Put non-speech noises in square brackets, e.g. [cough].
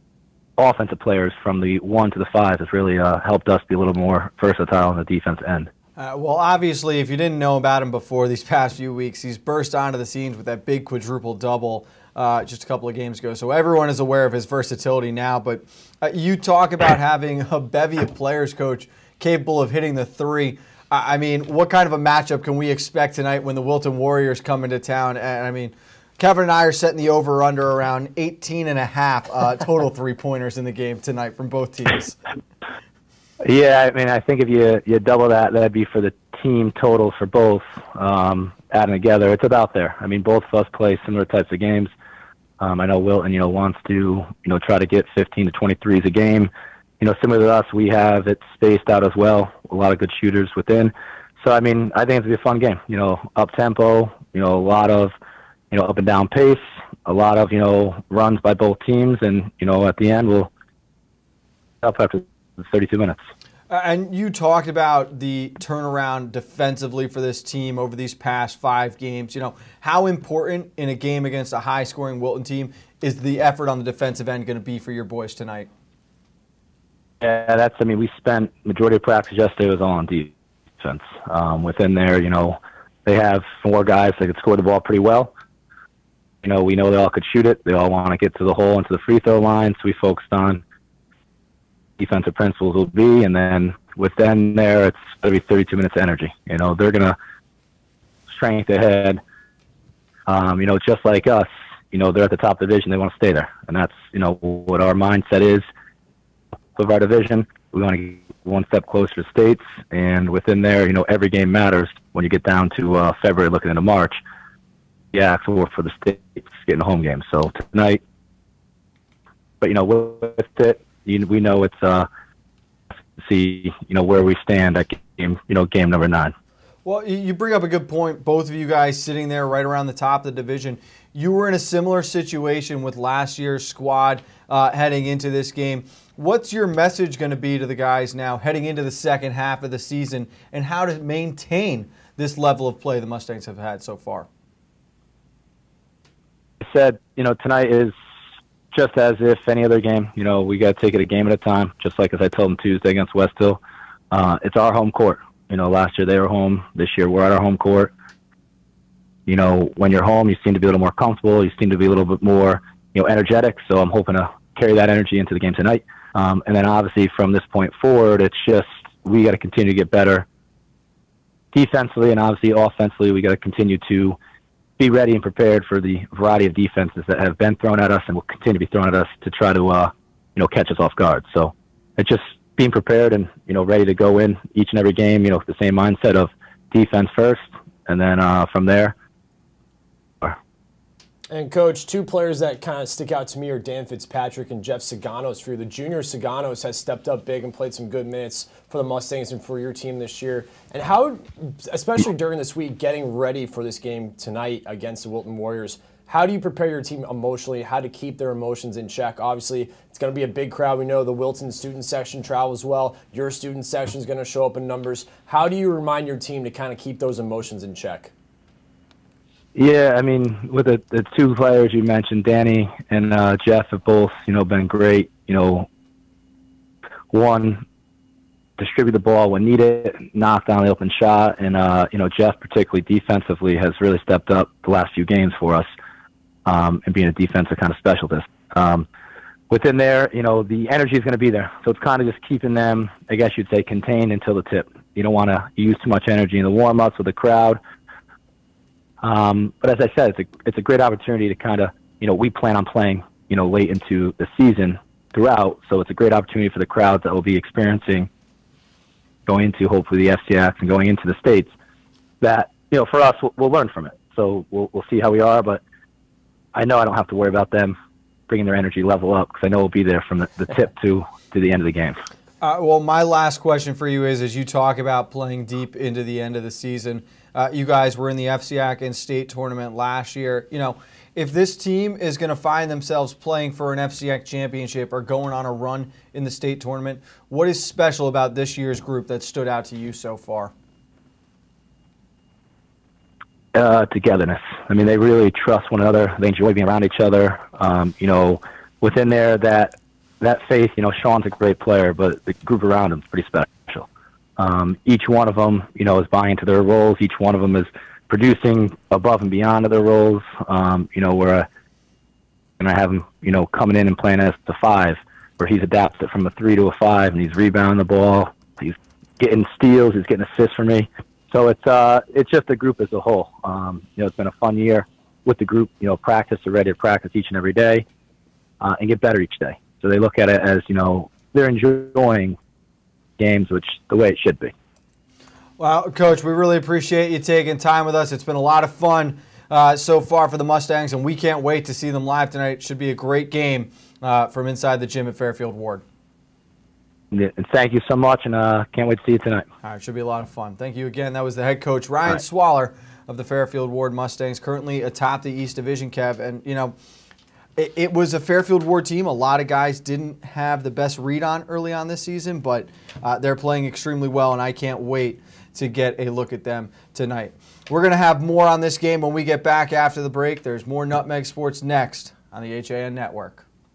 offensive players from the one to the five has really uh, helped us be a little more versatile on the defense end. Uh, well, obviously, if you didn't know about him before these [laughs] past few weeks, he's burst onto the scenes with that big quadruple double uh, just a couple of games ago. So everyone is aware of his versatility now. But uh, you talk about [clears throat] having a bevy of players, coach, capable of hitting the three. I mean, what kind of a matchup can we expect tonight when the Wilton Warriors come into town? And I mean, Kevin and I are setting the over under around 18 and a half uh, total three pointers in the game tonight from both teams. Yeah, I mean, I think if you you double that, that'd be for the team total for both. Um, adding together, it's about there. I mean, both of us play similar types of games. Um, I know Wilton, you know, wants to you know try to get 15 to 23s a game you know, similar to us, we have it spaced out as well. A lot of good shooters within. So I mean, I think it's gonna be a fun game. You know, up tempo. You know, a lot of you know up and down pace. A lot of you know runs by both teams, and you know at the end we'll up after 32 minutes. And you talked about the turnaround defensively for this team over these past five games. You know, how important in a game against a high scoring Wilton team is the effort on the defensive end going to be for your boys tonight? Yeah, that's. I mean, we spent majority of practice yesterday was all on defense. Um, within there, you know, they have four guys that could score the ball pretty well. You know, we know they all could shoot it. They all want to get to the hole and to the free throw line. So we focused on defensive principles will be, and then within there, it's going to be 32 minutes of energy. You know, they're going to strength ahead. Um, you know, just like us, you know, they're at the top of the division. They want to stay there, and that's you know what our mindset is of our division. We want to get one step closer to states, and within there, you know, every game matters. When you get down to uh, February, looking into March, yeah, work for the states, getting a home game. So tonight, but you know, with it, you, we know it's uh, see, you know, where we stand at game, you know, game number nine. Well, you bring up a good point. Both of you guys sitting there right around the top of the division. You were in a similar situation with last year's squad uh, heading into this game. What's your message going to be to the guys now heading into the second half of the season and how to maintain this level of play the Mustangs have had so far? I said, you know, tonight is just as if any other game. You know, we got to take it a game at a time, just like as I told them Tuesday against West Hill. Uh, it's our home court. You know, last year they were home. This year we're at our home court. you know, when you're home, you seem to be a little more comfortable. You seem to be a little bit more, you know, energetic. So I'm hoping to carry that energy into the game tonight. Um, and then obviously from this point forward, it's just we got to continue to get better defensively and obviously offensively. We got to continue to be ready and prepared for the variety of defenses that have been thrown at us and will continue to be thrown at us to try to, uh, you know, catch us off guard. So it just being prepared and you know ready to go in each and every game. You know, with the same mindset of defense first, and then uh, from there. And coach, two players that kind of stick out to me are Dan Fitzpatrick and Jeff Saganos for you. The junior Saganos has stepped up big and played some good minutes for the Mustangs and for your team this year. And how, especially during this week, getting ready for this game tonight against the Wilton Warriors, how do you prepare your team emotionally? How to keep their emotions in check? Obviously, it's going to be a big crowd. We know the Wilton student section travels well. Your student section is going to show up in numbers. How do you remind your team to kind of keep those emotions in check? Yeah, I mean, with the, the two players you mentioned, Danny and uh, Jeff have both, you know, been great. You know, one distribute the ball when needed, knock down the open shot, and uh, you know, Jeff particularly defensively has really stepped up the last few games for us, um, and being a defensive kind of specialist. Um, within there, you know, the energy is going to be there, so it's kind of just keeping them, I guess you'd say, contained until the tip. You don't want to use too much energy in the warm ups with the crowd um, but as I said, it's a it's a great opportunity to kind of you know we plan on playing you know late into the season throughout, so it's a great opportunity for the crowds that will be experiencing going into hopefully the FCX and going into the states. That you know for us we'll, we'll learn from it. So we'll we'll see how we are, but I know I don't have to worry about them bringing their energy level up because I know we'll be there from the, the tip to to the end of the game. Uh, well, my last question for you is: as you talk about playing deep into the end of the season. Uh, you guys were in the FCIAC and state tournament last year. You know, if this team is going to find themselves playing for an FCIAC championship or going on a run in the state tournament, what is special about this year's group that stood out to you so far? Uh, togetherness. I mean, they really trust one another. They enjoy being around each other. Um, you know, within there, that that faith. You know, Sean's a great player, but the group around him is pretty special. Um, each one of them, you know, is buying into their roles. Each one of them is producing above and beyond their roles. Um, you know, where and I have him, you know, coming in and playing as the five, where he's adapted it from a three to a five, and he's rebounding the ball. He's getting steals. He's getting assists for me. So it's uh, it's just the group as a whole. Um, you know, it's been a fun year with the group. You know, practice. They're ready to practice each and every day, uh, and get better each day. So they look at it as you know they're enjoying games, which the way it should be. Well, Coach, we really appreciate you taking time with us. It's been a lot of fun uh, so far for the Mustangs, and we can't wait to see them live tonight. It should be a great game uh, from inside the gym at Fairfield Warde. And thank you so much, and uh, can't wait to see you tonight. All right, should be a lot of fun. Thank you again. That was the head coach, Ryan right. Swaller of the Fairfield Warde Mustangs, currently atop the East Division, Kev. And, you know, it, it, was a Fairfield Warde team. A lot of guys didn't have the best read on early on this season, but uh, they're playing extremely well, and I can't wait to get a look at them tonight. We're going to have more on this game when we get back after the break. There's more Nutmeg Sports next on the HAN Network.